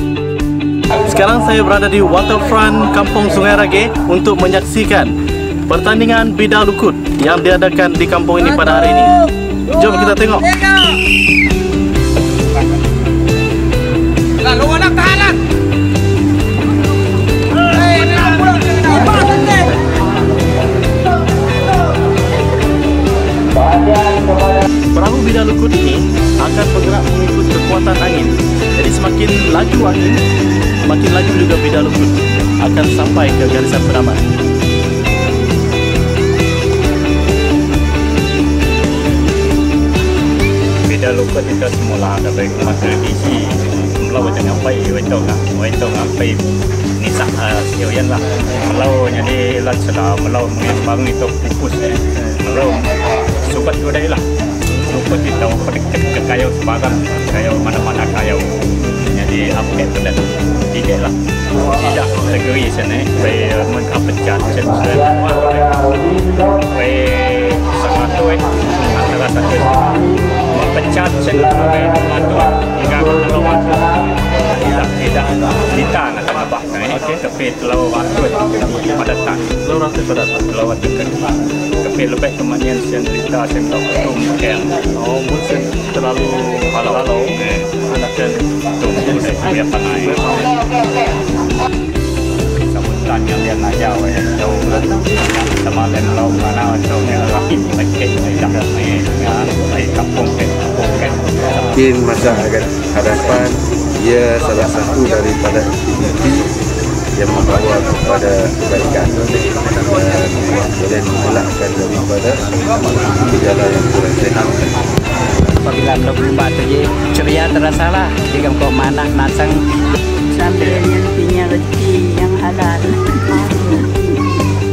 Sekarang saya berada di waterfront Kampung Sungai Rage Untuk menyaksikan pertandingan Bida Lukut Yang diadakan di kampung ini pada hari ini. Jom kita tengok. Lalu. Perahu laju angin, semakin laju juga Bida Lukut akan sampai ke garisan penamat. Beda lupa kita semula baik masa tradisi Melau macam apa ya Waito lah Waito lah Baik. Ni sah yan lah. Melau jadi Lan selah Melau mengembang itu Pupus eh. Melau Subat tu dah lah. Lupa kita Pedik ke kayu sebarang Kayu mana-mana kayu Jadi apa yang benar Tiga lah. Tidak Negeri sana Baik Mengkapecat Macam Baik Sangat tu eh. Antara satu. Pecat sebagai bantuan hingga kalau waktu. Tidak tidak. Kita nak kena bah okay. tapi kalau waktu. Pada tak Lo rasa pada tak? kalau waktu kan tapi lebih kemudian sen cerita sen tak tu mungkin Oh, mungkin terlalu halau-halau eh. Anak dan tu mungkin dia panai sambutan yang dia nak jauh ya jauh sama lain kalau mana jauh yang rapi pakai tidak ni ya kampung kan kampung kan mungkin masa akan hadapan ia salah satu daripada aktiviti yang membawa kepada kebaikan. Dan mengelakkan daripada gejala yang kurang sehat apabila belum buat tu je ceria terasa lah jika kau mana nasang sambil punya rezeki yang halal.